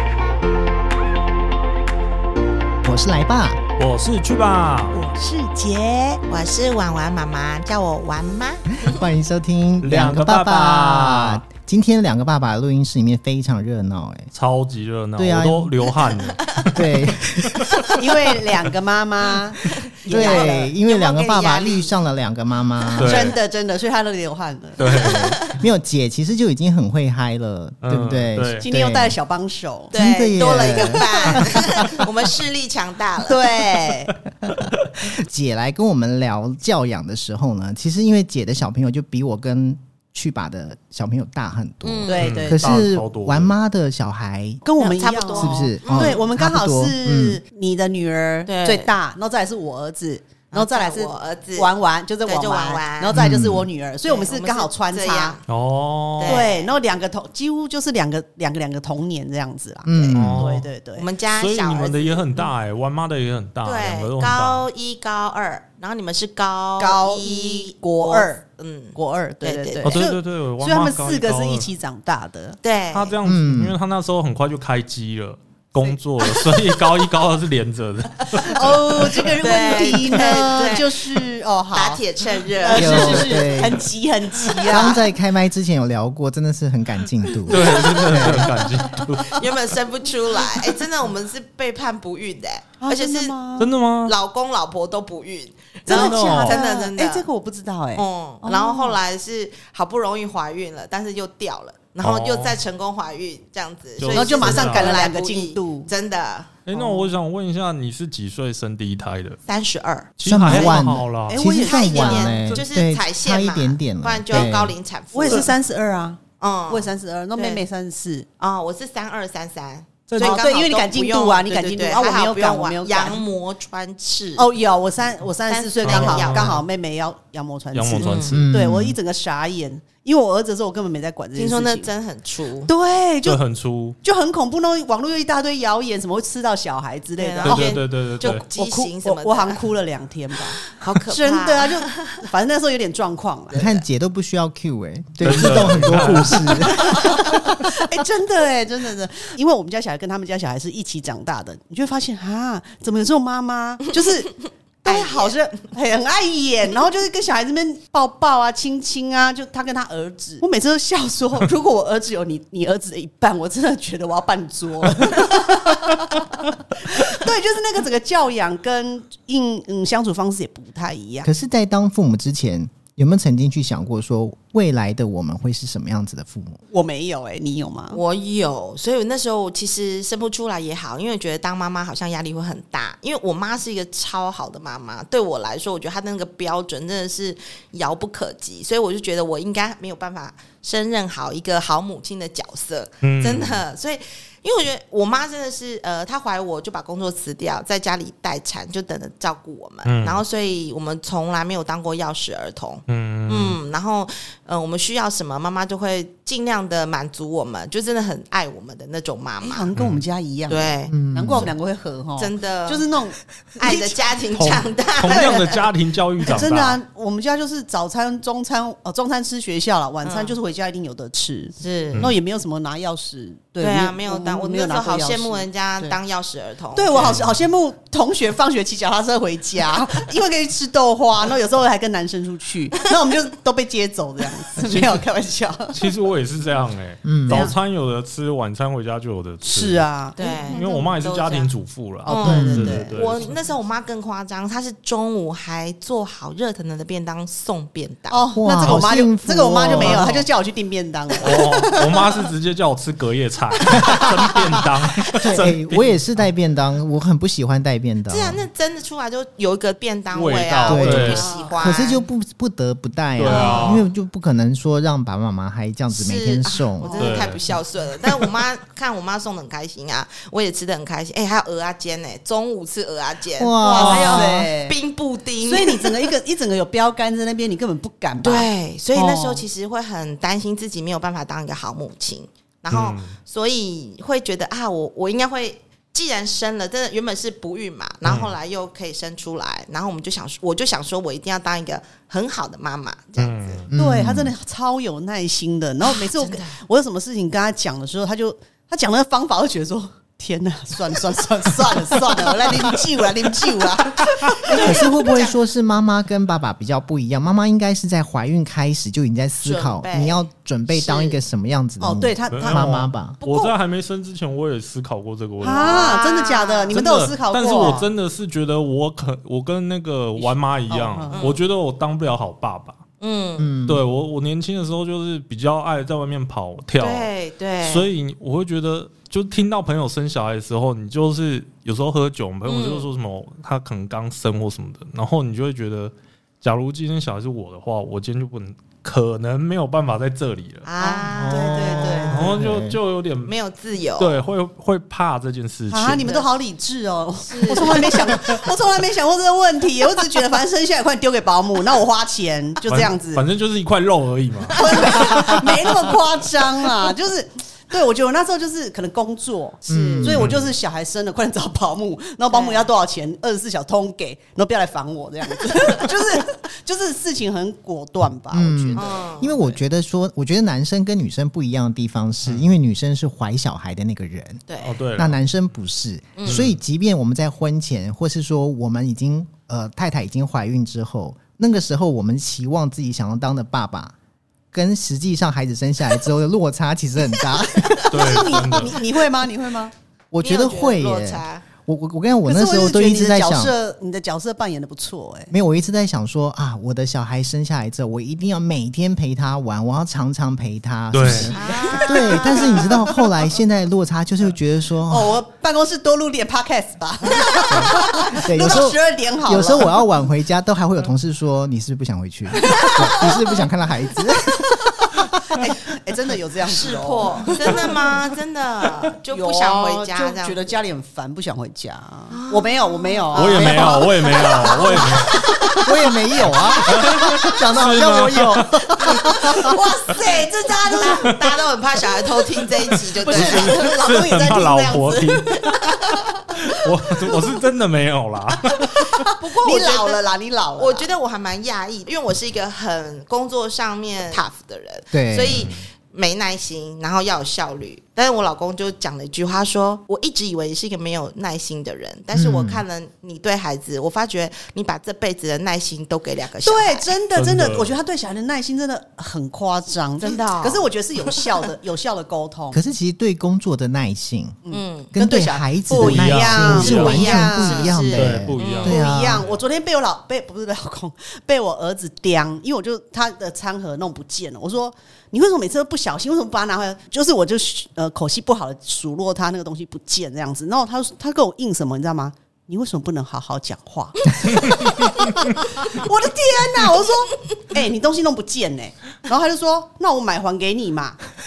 我是来爸， 我是去吧，我是杰，我是婉婉妈妈，叫我玩 妈。欢迎收听两个爸爸今天两个爸爸的录音室里面非常热闹， 哎，超级热闹，对啊我都流汗了。对 因为两个妈妈也来了，对，因为两个爸爸有没有给你压力遇上了两个妈 妈，对真的真的，所以她都流汗了。对，没有姐其实就已经很会嗨了，嗯对不对？对今天又带了小帮手，真的耶对，多了一个 伴，我们势力强大了。对，姐来跟我们聊教养的时候呢，其实因为姐的小朋友就比我跟去把的小朋友大很多，嗯对对可对，是大了超多的玩妈的小孩跟我们一样差不多是不是？嗯哦对，我们刚差好不多嗯是你的女儿对最大，然后再来是我儿子，然后再来是我儿子玩玩，就是对玩就玩玩然后再来就是我女儿，所以我们是刚好穿对我们是这插样。哦，对，然后两个同几乎就是两个两个两个童年这样子啦。嗯，哦对对对我，们家所以小你儿们的子也很大哎，玩妈的也很大，两个都很对大。高一高二，然后你们是高高一一国二，嗯，国二，对对对对哦，对就对对，所玩以他妈们高四个是高一二起长大的。对，他这样子，嗯因为他那时候很快就开机了。工作了， 所以高一高二是连着的。哦，这个问 对题呢对，对就是哦，好，打铁趁 热，呃，有是是对是，很急很急刚刚啊。在开麦之前有聊过，真的是很赶进度。对，真的很感激。 原本生不出来，哎，真的我们是背叛不孕的，而且是啊吗真的吗？老公老婆都不孕，真然的后真的哦假真的真的哎，这个我不知道哎。嗯，然后后来是好不容易怀孕了，但是又掉了，然后又再成功怀孕这样子，就所以然后就马上是赶了得来两个不易进度真的哎，那我想问一下，你是几岁生第一胎的？三十二。其实算还晚好啦哎，其实差算一点晚嘞，点，就是对踩差线一嘛，点点了，不然就要对高龄产妇。我也是，三十二啊，嗯，我也三十二，那对妹妹三十四。啊，我是三二三三，在所以刚好对因为你都赶进不用度啊你对赶对进对度啊我还好没有不赶用我往没有赶羊膜穿刺，哦，有我三我三十四34岁刚好那个刚好妹妹要羊膜穿羊膜刺，穿刺，嗯对我一整个傻眼，因为我儿子的时候我根本没在管这件听事说情。那针很粗，对，这就很粗。就很恐怖，那网络又一大堆谣言，什么会吃到小孩之类对的。啊哦对后对面对对对就对，畸形什我么的，哭我我好像哭了两天吧，好可怕， 真的啊，就反正那时候有点状况了你。看姐都不需要 Q 哎、对，真自的动很多故 事，哎、真的哎、真的真的，因为我们家小孩跟他们家小孩是一起长大的，你就会发现啊，怎么有这种妈妈，就是大家好像很爱演，然后就是跟小孩子们抱抱啊、亲亲啊，就他跟他儿子，我每次都笑 说，如果我儿子有你你儿子的一半，我真的觉得我要办 桌了。对，就是那个整个教养跟应嗯相处方式也不太一样。可是，在当父母之前，有没有曾经去想过说，未来的我们会是什么样子的父母？我没有哎、你有吗？我有，所以那时候其实生不出来也好，因为我觉得当妈妈好像压力会很大。因为我妈是一个超好的妈妈，对我来说，我觉得她的那个标准真的是遥不可及，所以我就觉得我应该没有办法胜任好一个好母亲的角色，嗯真的。所以，因为我觉得我妈真的是，呃，她怀我就把工作辞掉，在家里待产，就等着照顾我们。嗯然后，所以我们从来没有当过钥匙儿童。嗯嗯，然后呃，我们需要什么，妈妈就会尽量的满足我们，就真的很爱我们的那种妈哎、妈。好像跟我们家一样，，对，嗯难怪我们两个会合哈，真的就是 那种爱的家庭长大， 同样的家庭教育长大，真的啊，我们家就是早餐、中餐，哦，中餐吃学校了，晚餐就是回家一定有的吃，嗯嗯是然后也没有什么拿钥匙。对啊，没有当我没那有时候拿好过钥羡匙慕人家对当钥匙儿童。对我好好羡慕同学放学骑脚踏车回 家，因为可以吃豆花，然后有时候还跟男生出去，然后我们就都被接走这样子，没有开玩笑。其实我也是这样哎、嗯早餐有的吃，晚餐回家就有的吃。是，啊，对，因为我妈也是家庭主妇了。哦，嗯对对对对对我那时候我妈更夸张，她是中午还做好热腾腾的便当送便当。哦，哇那这个我妈好就幸福哦这个我妈就没有，她就叫我去订便当了。哦我我妈是直接叫我吃隔夜 菜、蒸便当、对、蒸欸我也是带便当，我很不喜欢带便当对，啊，那真的出来就有一个便当味啊，道我就对不喜欢。可是就不不得不带对啊，啊因为就不可能说让爸爸妈妈还这样子每天是啊送。我真的太不孝顺了。但是我妈看我妈送的很开心啊，我也吃的很开心。哎、还有鹅啊煎呢、中午吃鹅啊煎，哇还塞有冰布丁，所以你整个一个一整个有标杆在那边，你根本不敢吧？对，啊所以那时哦候其实会很担心自己没有办法当一个好母亲，然后所以会觉得啊，我我应该会。既然生了，真的原本是不孕嘛，然后后来又可以生出来，然后我们就想说，我就想说我一定要当一个很好的妈妈，这样子。嗯对他真的超有耐心的。然后每次我跟、我有什么事情跟他讲的时候，他就他讲那个方法，我就觉得说。天呐，算了算了算了算了算了，我来领救啦，领救啦！可是会不会说是妈妈跟爸爸比较不一样？妈妈应该是在怀孕开始就已经在思考准备你要准备当一个什么样子的哦，对母嗯他他妈妈吧。不过我在还没生之前，我也思考过这个问题。啊，真的假的？你们都有思考过？啊真的但是我真的是觉得我可，我跟那个玩妈一哦样，嗯我觉得我当不了好爸爸。嗯，嗯，对我，我年轻的时候就是比较爱在外面跑跳，对哎对，所以以我会觉得，就听到朋友生小孩的时候，你就是有时候喝酒，朋友就说什么、他可能刚生或什么的，然后你就会觉得，假如今天小孩是我的话，我今天就不能，可能没有办法在这里了，啊，对对对然后就对就有点没有自由，哦对，会会怕这件事情。啊，你们都好理智哦！我从来没想过， 我从来没想过这个问题。我只是觉得，反正生下来快丢给保姆，那我花钱就这样子，反反正就是一块肉而已 嘛。没那么夸 张啦。就是，对我觉得我那时候就是可能工作，嗯所以我就是小孩生了，快点找保姆，然后保姆要多少钱，嗯二十四小时通给，然后不要来烦我这样子， 就是就是事情很果断吧，我觉嗯得。嗯，因为我觉得说，我觉得男生跟女生不一样的地方是，因为女生是怀小孩的那个人，对，哦，对那了，男生不是，所以即便我们在婚前，或是说我们已经呃太太已经怀孕之后，那个时候我们期望自己想要当的爸爸，跟实际上孩子生下来之后的落差其实很大。对，真你的。你会吗？你会吗？我觉得会落耶， 差，我我我跟你讲，我那可是时候就都觉得一你直的在角想，色，你的角色扮演的不错哎、没有，我一直在想说啊，我的小孩生下来之后，我一定要每天陪他玩，我要常常陪他。对是不是啊对，但是你知道后来现在的落差就是觉得说，哦，我办公室多录点 podcast 吧，对，录有时到候十二点好了。有时候我要晚回家，都还会有同事说你是不是不想 回去，你是不是不想看到孩子？哎、哎真的有这样 子识哦破，真的 吗？真的就有不啊想回家这就样，啊觉得家里很烦，不想回家。啊我没有，我没有，啊我也没啊有，我也没有，我也没 有。我也没有啊，讲的好像我有， 哇塞，这大家都是大家都很怕小孩偷听这一集，就不对是了。老是公也在很听怕这老样婆子。听。 我我是真的没有啦，哎不过 你我觉得老了啦，你老了啦。我觉得我还蛮讶异，因为我是一个很工作上面 tough 的人，对所以没耐心，然后要有效率。但是我老公就讲了一句话说我一直以为你是一个没有耐心的人，但是我嗯看了你对孩子，我发觉你把这辈子的耐心都给两个小孩对，，真的真真的的，我觉得他对小孩的耐心真的很夸张，真的哦 可是我觉得是有效的， 有效的沟通可。是其实对工作的耐性嗯，跟对跟对小孩孩子不的一耐样心是完全不不一一样样的对，耶，不一样不。对啊一样，我昨天被我老被不是被老公 被我儿子刁，因为我就他的餐盒弄不见了。我说你为什么每次都不小心？为什么不把它拿回来？就是我就呃口气不好的数落他那个东西不见这样子。然后他他跟我硬什么，你知道吗？你为什么不能好好讲话？ 我的天哪、我说， 哎、你东西弄不见呢、然后他就说，那我买还给你嘛。